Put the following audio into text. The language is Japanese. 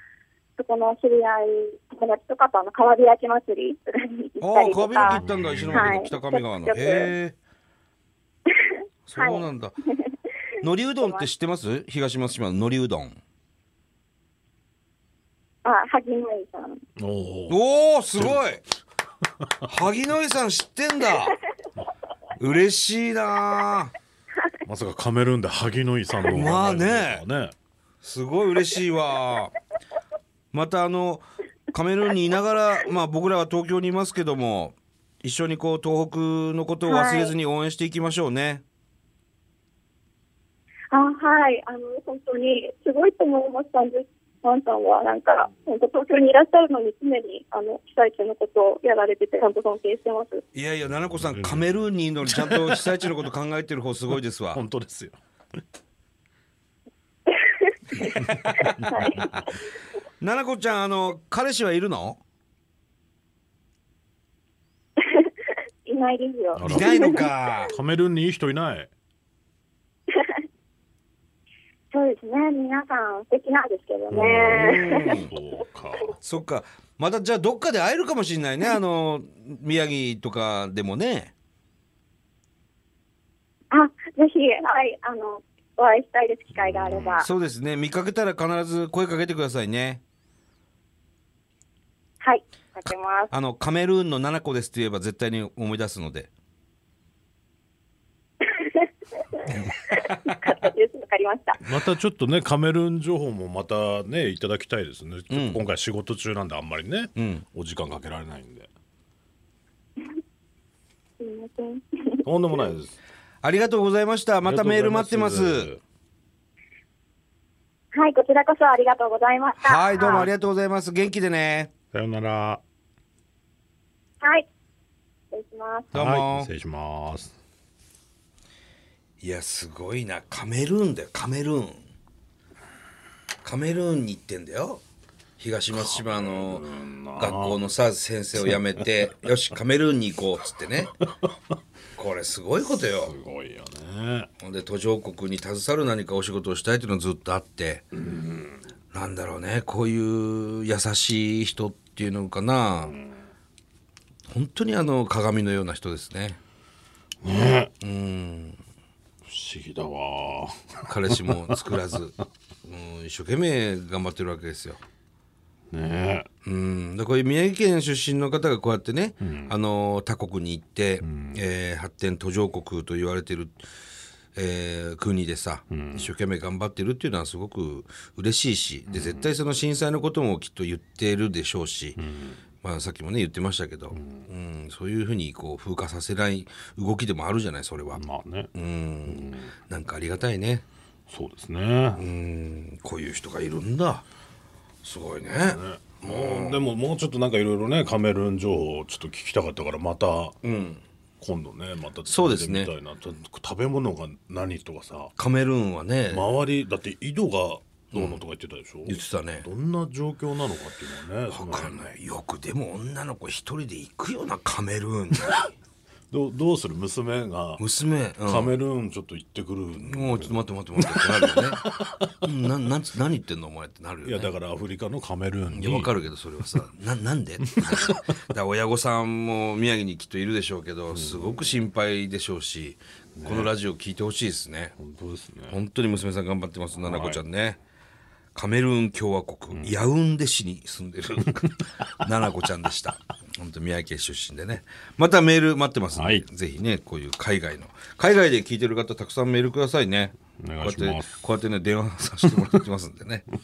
そこの知り合い、友達とかとあの、川開き祭りとかに行ったああり川開とき行かっ、たんだ石巻はのい北上川の。へよくえ。そうなん だ。のりうどんって知ってます東松島ののりうどん。あ、萩野井さん。おおおおすごい 萩野井さん知ってんだ嬉しいなーまさかカメルーンで萩野井さんのまあねねすごい嬉しいわまたあのカメルーンにいながら、まあ、僕らは東京にいますけども一緒にこう東北のことを忘れずに応援していきましょうね、あ、はい。あの、本当に、すごいと思いましたんです。ワンさんはなんか、本当東京にいらっしゃるのに常に、あの、被災地のことをやられてて、ちゃんと尊敬してます。いやいや、奈々子さん、カメルーンにいるのにちゃんと被災地のこと考えてる方すごいですわ。本当ですよ。はい。奈々子ちゃん、あの、彼氏はいるのいないですよ。あらいないのか。カメルーンにいい人いない。そうですね。皆さん素敵なんですけどうね。んそうか。そっか。またじゃあどっかで会えるかもしれないね。あの、宮城とかでもね。 あ、ぜひ、はい、あの、お会いしたいです、機会があれば。そうですね。見かけたら必ず声かけてくださいね。はい、待って ます。あの、カメルーンの奈々子ですって言えば絶対に思い出すので。ですわかりました。またちょっとねカメルーン情報もまたねいただきたいですね、うん今回仕事中なんであんまりね、うんお時間かけられないんですみません。とんでもないですありがとうございました。またメール待ってます。はい、こちらこそありがとうございました。はい、どうもありがとうございます。元気でね。さよならはい。失礼します。どうもはい、失礼しますいや、すごいな。カメルーンだよ、カメルーン。カメルーンに行ってんだよ。東松島の学校のさ、先生を辞めて、よし、カメルーンに行こうっつってね。これすごいことよす。ごいよねほんで途上国に携わる何かお仕事をしたいっていうのはずっとあって、なんだろうねこういう優しい人っていうのかな、本当にあの鏡のような人ですねねうん不思議だわ彼氏も作らず、うん、一生懸命頑張ってるわけですよ。ねうん、でこういう宮城県出身の方がこうやってね、あの他国に行って、えー発展途上国と言われてる、えー国でさ、一生懸命頑張ってるっていうのはすごく嬉しいしで絶対その震災のこともきっと言ってるでしょうし、まあ、さっきもね言ってましたけど、うんそういうふうにこう風化させない動きでもあるじゃないそれは、まあね、うん、なんかありがたいね、そうですね、うん、こういう人がいるんだすごいね。もうでももうちょっとなんかいろいろねカメルーン情報をちょっと聞きたかったからまた、今度ねまたそうですねみたいなちょっと食べ物が何とかさカメルーンはね、周りだって井戸がどうのとか言ってたでしょ、言ってたねどんな状況なのかっていうのはねそわのかんないよくでも女の子一人で行くよなカメル ーンにどうどうする娘が娘、うんカメルーンちょっと行ってくる、もうちょっと待って待って待ってってなるよねうんななんつ何言ってんのお前ってなるよいねやだからアフリカのカメルーンいにやわかるけどそれはさななん でだから親御さんも宮城にきっといるでしょうけどすごく心配でしょうし、このラジオ聞いてほしいですね本当ですね本当に娘さん頑張ってます奈々子ちゃんね、カメルーン共和国、ヤウンデ市に住んでる 奈々子ちゃんでした本当宮城県出身でねまたメール待ってますんで、はいぜひねこういう海外の海外で聞いてる方たくさんメールくださいねお願いしますこうやってこうやってね電話させてもらってますんでね